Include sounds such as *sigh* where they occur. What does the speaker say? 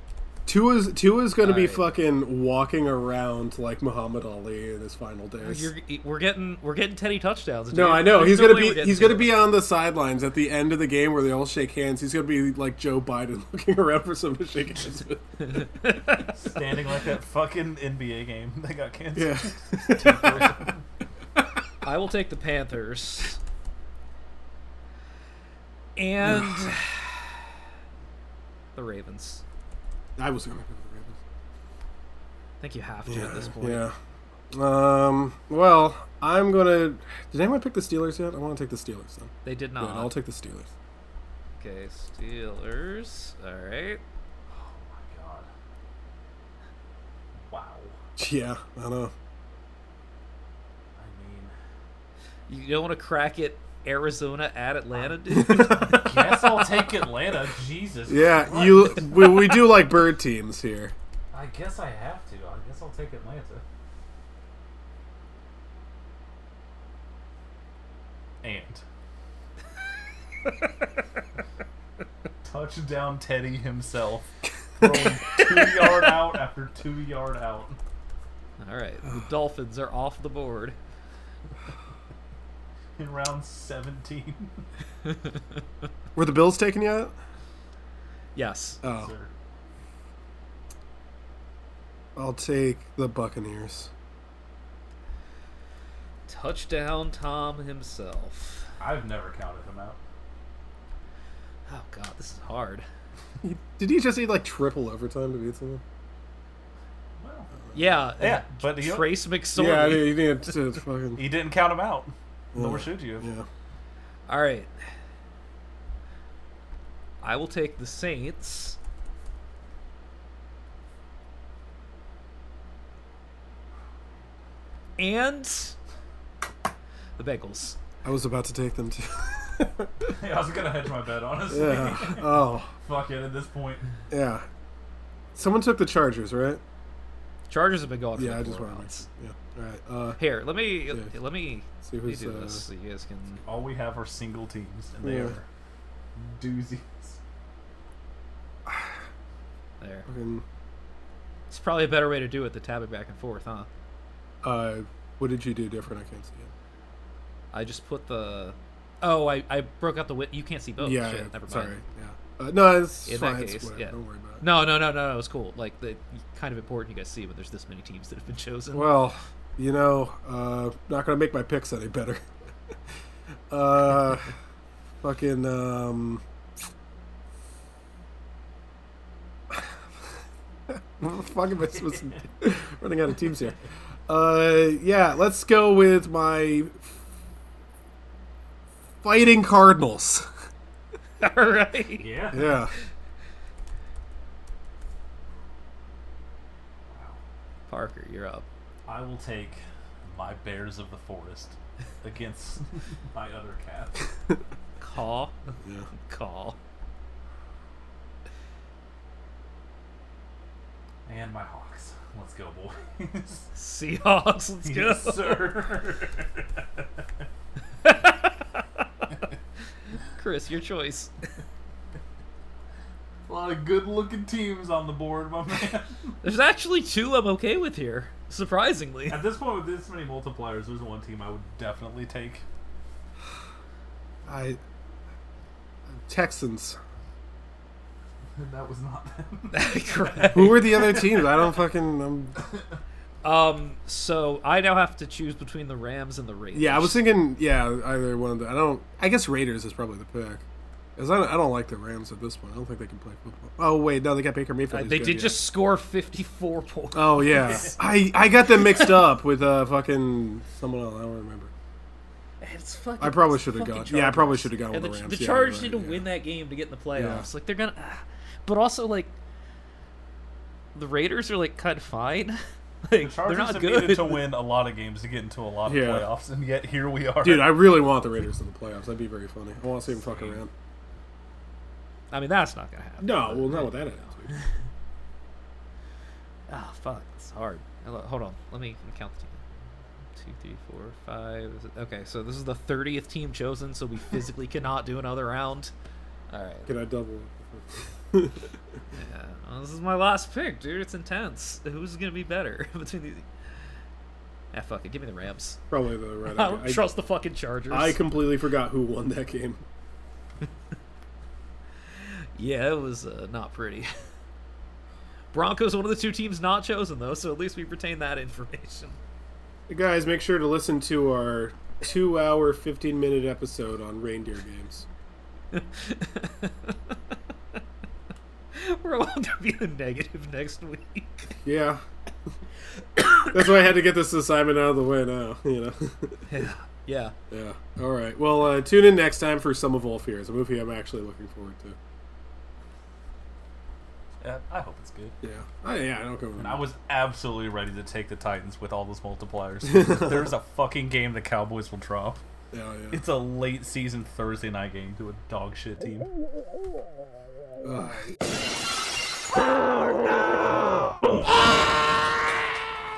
Tua's Tua's gonna be Alright. fucking walking around like Muhammad Ali in his final days. You're, we're getting we're getting Teddy touchdowns. no. I know There's he's no gonna be he's gonna be on the sidelines at the end of the game where they all shake hands. He's gonna be like Joe Biden *laughs* looking around for someone to shake hands with. *laughs* Standing like that fucking NBA game that got canceled. Yeah. *laughs* I will take the Panthers. And *sighs* *sighs* the Ravens. I was gonna go with the Ravens. I think you have to at this point. Yeah. Um. Well, I'm gonna. Did anyone pick the Steelers yet? I want to take the Steelers then. They did Good, not. I'll take the Steelers. Okay, Steelers. All right. Oh my god. Wow. Yeah, I know. I mean, You don't want to crack it Arizona at Atlanta, dude? *laughs* guess I'll take *laughs* Atlanta. Jesus. Yeah, Christ. you. We, we do like bird teams here. I guess I have to. I guess I'll take Atlanta. And *laughs* touchdown Teddy himself. Throwing two yard out after two yard out. All right. The Dolphins are off the board. In round 17. *laughs* Were the Bills taken yet? Yes. Oh, Sir. I'll take the Buccaneers. Touchdown Tom himself. I've never counted him out. Oh god, this is hard. Did he just need like triple overtime to beat someone? Well, Yeah. Yeah, but he- Trace McSorley. Yeah, he needed to fucking. he didn't count him out. Nor Yeah. should you. Yeah. All right. I will take the Saints. And the Bengals. I was about to take them too. *laughs* Yeah, I was gonna hedge my bet, honestly. yeah. Oh, Fuck it, at this point. yeah. Someone took the Chargers, right? Chargers have been going. For Yeah, I just four want to. Yeah. All right. Uh, Here, let me Yeah. let me, See let me who's, do uh, this so you guys can. All we have are single teams, and they Yeah. are doozies. There. fucking, It's probably a better way to do it than tabbing back and forth, huh? uh, what did you do different? I can't see it. I just put the. Oh, I, I broke out the wit. You can't see both. yeah. Shit, yeah, never mind. sorry. Yeah. Uh, no, it's In fine. that case, whatever, yeah. Don't worry about it. No, no, no, no, no. It's cool. Like the kind of important you guys see when there's this many teams that have been chosen. Well, you know, uh, not gonna make my picks any better. *laughs* uh, fucking um. *laughs* what the fuck am I supposed to? *laughs* Running out of teams here. Uh, yeah, let's go with my fighting Cardinals. All right. Yeah. Yeah. Parker, you're up. I will take my Bears of the Forest against *laughs* my other cat. Call. Yeah. Call. And my Hawks. Let's go, boys. Seahawks, let's go. yes, sir. *laughs* Chris, your choice. *laughs* A lot of good-looking teams on the board, my man. *laughs* There's actually two I'm okay with here, surprisingly. At this point, with this many multipliers, there's one team I would definitely take. I Texans. *laughs* That was not them. *laughs* Correct. Who were the other teams? I don't fucking. Um, Um, so I now have to choose between the Rams and the Raiders. yeah, I was thinking. Yeah, either one of the. I don't. I guess Raiders is probably the pick. Cause I don't, I don't like the Rams at this point. I don't think they can play football. Oh wait, no, they got Baker Mayfield. Uh, He's they good, did yeah. just score 54 points. Oh yeah, *laughs* I I got them mixed up with uh fucking someone else. I don't remember. It's fucking. I probably should have fucking gone. Yeah, I probably should have gone with the the, Rams. the Yeah, Chargers right, need to yeah. win that game to get in the playoffs. Yeah. Like they're gonna, ah. *sighs* but also like the Raiders are like kind of fine. *laughs* like The they're Chargers not have good. needed to win a lot of games to get into a lot of Yeah. playoffs, and yet here we are. Dude, I really want the *laughs* Raiders in the playoffs. That'd be very funny. I want to see them fuck around. I mean, that's not gonna happen. No, well, not with that attitude. *laughs* Ah, fuck, it's hard. Hold on- let me count the team. Two, three, four, five. is it- Okay, so this is the thirtieth team chosen, so we physically cannot do another round. All right. Can I double? *laughs* Yeah, well, this is my last pick, dude. It's intense. Who's gonna be better *laughs* between these? Ah, fuck it. Give me the Rams. Probably the right. I don't I, trust the fucking Chargers. I completely forgot who won that game. Yeah, it was uh, not pretty. *laughs* Broncos, one of the two teams not chosen though, so at least we retain that information. Guys, make sure to listen to our two-hour, fifteen-minute episode on reindeer games. *laughs* We're allowed to be the negative next week. Yeah. *coughs* That's why I had to get this assignment out of the way now. You know. *laughs* Yeah. Yeah. yeah. All right. Well, uh, tune in next time for Sum of All Fears, a movie I'm actually looking forward to. Yeah, I hope it's good. Yeah. I, yeah. I don't go. And I was absolutely ready to take the Titans with all those multipliers. *laughs* There's a fucking game the Cowboys will drop. Yeah. Yeah. It's a late season Thursday night game to a dog shit team. Ugh.